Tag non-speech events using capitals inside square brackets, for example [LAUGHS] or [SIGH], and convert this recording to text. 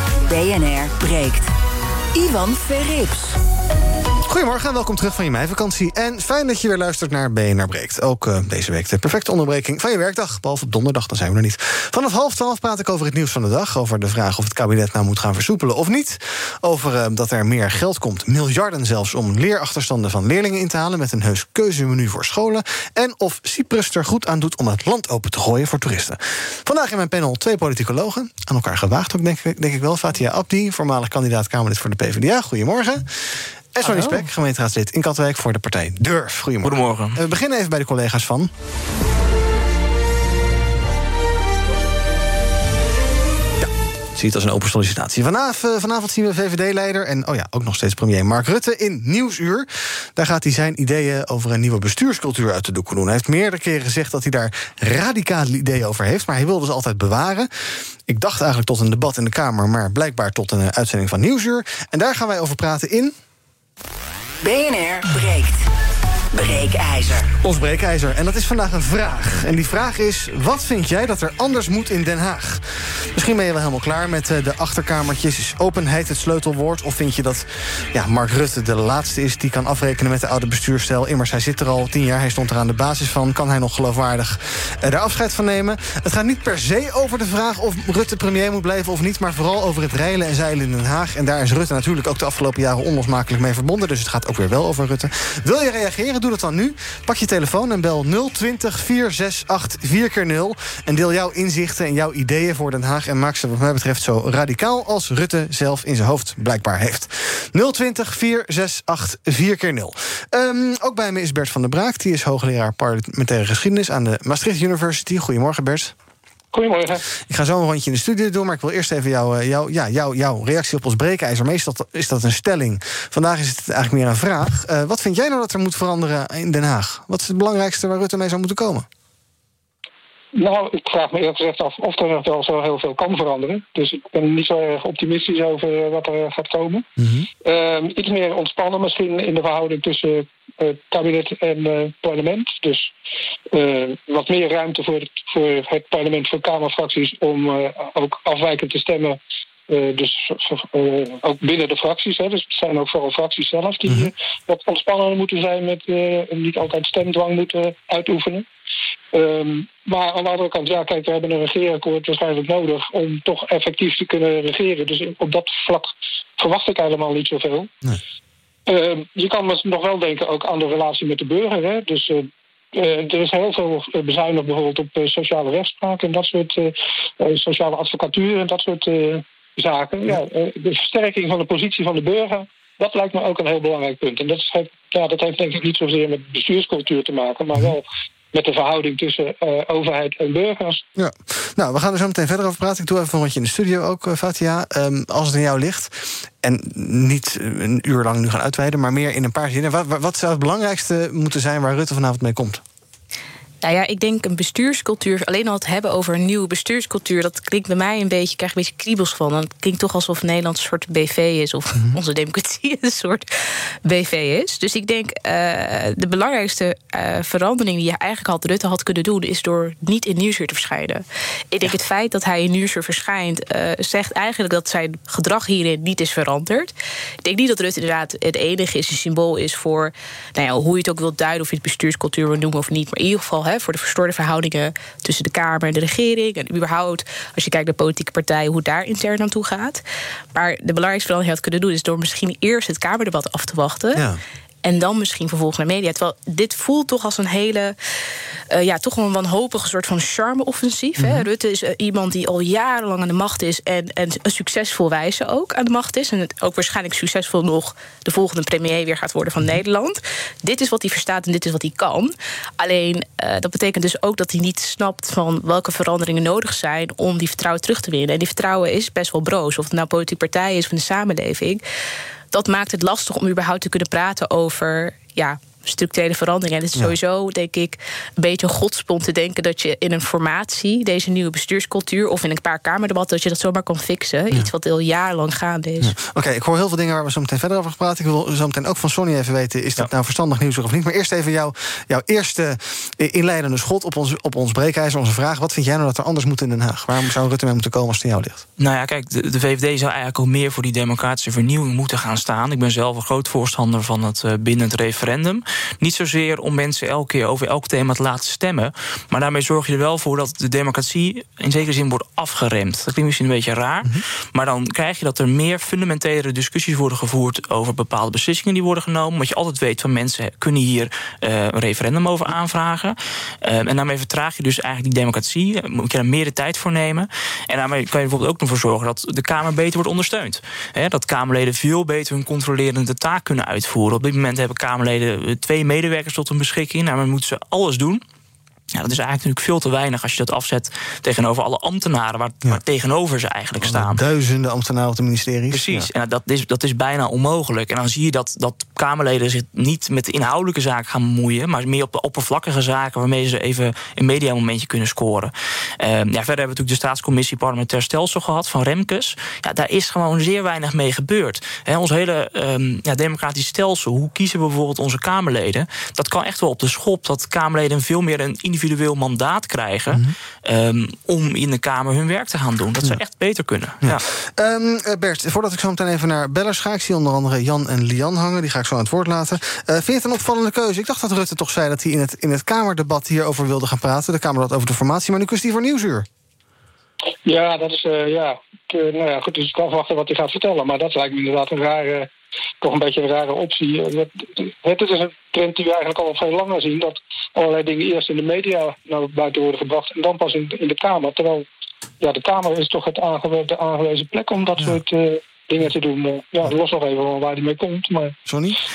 BNR breekt. Ivan Verrips. Goedemorgen en welkom terug van je meivakantie. En fijn dat je weer luistert naar BNR Breekt. Ook uh, deze week de perfecte onderbreking van je werkdag. Behalve op donderdag, dan zijn we er niet. Vanaf half twaalf praat ik over het nieuws van de dag. Over de vraag of het kabinet nou moet gaan versoepelen of niet. Over uh, dat er meer geld komt, miljarden zelfs... om leerachterstanden van leerlingen in te halen... met een heus keuzemenu voor scholen. En of Cyprus er goed aan doet om het land open te gooien voor toeristen. Vandaag in mijn panel twee politicologen. Aan elkaar gewaagd ook, denk ik, denk ik wel. Fatia Abdi, voormalig kandidaat Kamerlid voor de PvdA. Goedemorgen. Sonny Spek, gemeenteraadslid in Katwijk voor de partij Durf. Goedemorgen. Goedemorgen. We beginnen even bij de collega's van. zie het als een open sollicitatie. Vanavond, vanavond zien we VVD-leider en oh ja, ook nog steeds premier Mark Rutte in Nieuwsuur. Daar gaat hij zijn ideeën over een nieuwe bestuurscultuur uit de doeken doen. Hij heeft meerdere keren gezegd dat hij daar radicale ideeën over heeft, maar hij wilde ze altijd bewaren. Ik dacht eigenlijk tot een debat in de Kamer, maar blijkbaar tot een uitzending van Nieuwsuur. En daar gaan wij over praten in. BNR breekt. Breekijzer. Ons breekijzer. En dat is vandaag een vraag. En die vraag is: wat vind jij dat er anders moet in Den Haag? Misschien ben je wel helemaal klaar met de achterkamertjes. Is openheid het sleutelwoord? Of vind je dat ja, Mark Rutte de laatste is die kan afrekenen met de oude bestuursstijl? Immers, hij zit er al tien jaar. Hij stond er aan de basis van. Kan hij nog geloofwaardig daar afscheid van nemen? Het gaat niet per se over de vraag of Rutte premier moet blijven of niet. Maar vooral over het reilen en zeilen in Den Haag. En daar is Rutte natuurlijk ook de afgelopen jaren onlosmakelijk mee verbonden. Dus het gaat ook weer wel over Rutte. Wil je reageren? Doe dat dan nu. Pak je telefoon en bel 020 468 4x0. En deel jouw inzichten en jouw ideeën voor Den Haag. En maak ze wat mij betreft zo radicaal als Rutte zelf in zijn hoofd blijkbaar heeft. 020 468 4x0. Um, ook bij me is Bert van der Braak. Die is hoogleraar parlementaire geschiedenis aan de Maastricht University. Goedemorgen Bert. Goedemorgen. Ik ga zo een rondje in de studio doen, maar ik wil eerst even jou, jou, ja, jouw reactie op ons breekijzer. Meestal is dat een stelling. Vandaag is het eigenlijk meer een vraag. Uh, wat vind jij nou dat er moet veranderen in Den Haag? Wat is het belangrijkste waar Rutte mee zou moeten komen? Nou, ik vraag me eerlijk gezegd af of er nog wel zo heel veel kan veranderen. Dus ik ben niet zo erg optimistisch over wat er gaat komen. Mm -hmm. uh, iets meer ontspannen misschien in de verhouding tussen uh, kabinet en uh, parlement. Dus uh, wat meer ruimte voor het, voor het parlement, voor Kamerfracties... om ook afwijkend te stemmen uh, dus uh, ook binnen de fracties. Hè. Dus het zijn ook vooral fracties zelf die -hmm. wat ontspannender moeten zijn met niet altijd stemdwang moeten uitoefenen. Um, maar aan de andere kant, ja, kijk, we hebben een regeerakkoord waarschijnlijk nodig om toch effectief te kunnen regeren. Dus op dat vlak verwacht ik helemaal niet zoveel. Nee. Uh, je kan nog wel denken ook aan de relatie met de burger. Hè? Dus uh, uh, er is heel veel bezuinigd bijvoorbeeld op sociale rechtspraak en dat soort sociale advocatuur en dat soort zaken. Ja, de versterking van de positie van de burger, dat lijkt me ook een heel belangrijk punt. En dat, is, ja, dat heeft denk ik niet zozeer met bestuurscultuur te maken, maar wel met de verhouding tussen uh, overheid en burgers. Ja, nou, we gaan er zo meteen verder over praten. Ik doe even een rondje in de studio ook, uh, Fatia. Um, als het aan jou ligt, en niet een uur lang nu gaan uitweiden... maar meer in een paar zinnen. Wat, wat zou het belangrijkste moeten zijn waar Rutte vanavond mee komt? Nou ja, ik denk een bestuurscultuur, alleen al het hebben over een nieuwe bestuurscultuur, dat klinkt bij mij een beetje, ik krijg een beetje kriebels van. Het klinkt toch alsof Nederland een soort BV is, of mm -hmm. [LAUGHS] onze democratie [LAUGHS] een soort BV is. Dus ik denk, uh, de belangrijkste uh, verandering die je eigenlijk had Rutte had kunnen doen, is door niet in Nieuwsuur te verschijnen. Ik denk ja. het feit dat hij in Nieuwsuur verschijnt, uh, zegt eigenlijk dat zijn gedrag hierin niet is veranderd. Ik denk niet dat Rutte inderdaad het enige is, een symbool is voor nou ja, hoe je het ook wilt duiden, of je het bestuurscultuur wil noemen of niet. Maar in ieder geval voor de verstoorde verhoudingen tussen de Kamer en de regering. En überhaupt, als je kijkt naar politieke partijen, hoe het daar intern aan toe gaat. Maar de belangrijkste verandering had kunnen doen, is door misschien eerst het Kamerdebat af te wachten. Ja. En dan misschien vervolgens naar media. Terwijl dit voelt toch als een hele. Uh, ja, toch een wanhopige soort van charme-offensief. Mm -hmm. Rutte is uh, iemand die al jarenlang aan de macht is. En, en een succesvol wijze ook aan de macht is. En het ook waarschijnlijk succesvol nog de volgende premier weer gaat worden van. Nederland. Dit is wat hij verstaat en dit is wat hij kan. Alleen uh, dat betekent dus ook dat hij niet snapt van welke veranderingen nodig zijn om die vertrouwen terug te winnen. En die vertrouwen is best wel broos. Of het nou politieke partij is van de samenleving dat maakt het lastig om überhaupt te kunnen praten over ja, structurele verandering. En het is sowieso, denk ik, een beetje een godspont te denken dat je in een formatie, deze nieuwe bestuurscultuur of in een paar kamerdebatten, dat je dat zomaar kan fixen. Iets wat al jarenlang gaande is. Oké, ik hoor heel veel dingen waar we zo meteen verder over gaan praten. Ik wil zo meteen ook van Sonny even weten: is dat nou verstandig nieuws of niet? Maar eerst even jou, jouw eerste inleidende schot op ons, op ons breekijzer, onze vraag. Wat vind jij nou dat er anders moet in Den Haag? Waarom zou Rutte mee moeten komen als het aan jou ligt? Nou ja, kijk, de, de VVD zou eigenlijk al meer voor die democratische vernieuwing moeten gaan staan. Ik ben zelf een groot voorstander van het uh, bindend referendum. Niet zozeer om mensen elke keer over elk thema te laten stemmen. Maar daarmee zorg je er wel voor dat de democratie in zekere zin wordt afgeremd. Dat klinkt misschien een beetje raar. Mhm. Maar dan krijg je dat er meer fundamentele discussies worden gevoerd over bepaalde beslissingen die worden genomen. Want je altijd weet van mensen kunnen hier uh, een referendum over aanvragen. Uh, en daarmee vertraag je dus eigenlijk die democratie. Moet je er meer de tijd voor nemen. En daarmee kan je bijvoorbeeld ook ervoor zorgen dat de Kamer beter wordt ondersteund. dat Kamerleden veel beter hun controlerende taak kunnen uitvoeren. Op dit moment hebben Kamerleden twee medewerkers tot hun beschikking. Daarmee moeten ze alles doen. Ja, dat is eigenlijk natuurlijk veel te weinig als je dat afzet tegenover alle ambtenaren waar, waar tegenover ze eigenlijk staan. Duizenden ambtenaren op de ministeries. Precies, en dat is, dat is bijna onmogelijk. En dan zie je dat, dat Kamerleden zich niet met de inhoudelijke zaken gaan bemoeien, maar meer op de oppervlakkige zaken waarmee ze even een mediamomentje kunnen scoren. Uh, ja, verder hebben we natuurlijk de staatscommissie parlementair stelsel gehad van Remkes. Ja, daar is gewoon zeer weinig mee gebeurd. He, ons hele um, ja, democratisch stelsel, hoe kiezen we bijvoorbeeld onze Kamerleden, dat kan echt wel op de schop dat Kamerleden veel meer een individueel mandaat krijgen mm -hmm. um, om in de Kamer hun werk te gaan doen. Dat zou echt beter kunnen. Ja. ja. Um, Bert, voordat ik zo meteen even naar bellers ga, ik zie onder andere Jan en Lian hangen, die ga ik zo aan het woord laten. Uh, vind je het een opvallende keuze? Ik dacht dat Rutte toch zei dat hij in het, in het Kamerdebat hierover wilde gaan praten. De Kamerdebat over de formatie, maar nu kiest hij voor Nieuwsuur. Ja, dat is, uh, ja. Uh, nou ja, goed, dus ik kan afwachten wat hij gaat vertellen. Maar dat lijkt me inderdaad een rare, toch een beetje een rare optie. Het is een trend die we eigenlijk al veel langer zien. Dat allerlei dingen eerst in de media naar buiten worden gebracht en dan pas in, in de Kamer. Terwijl ja, de Kamer is toch het aangewe de aangewezen plek om dat ja. soort uh, dingen te doen. Ja, los nog even waar die mee komt. Maar... Sorry?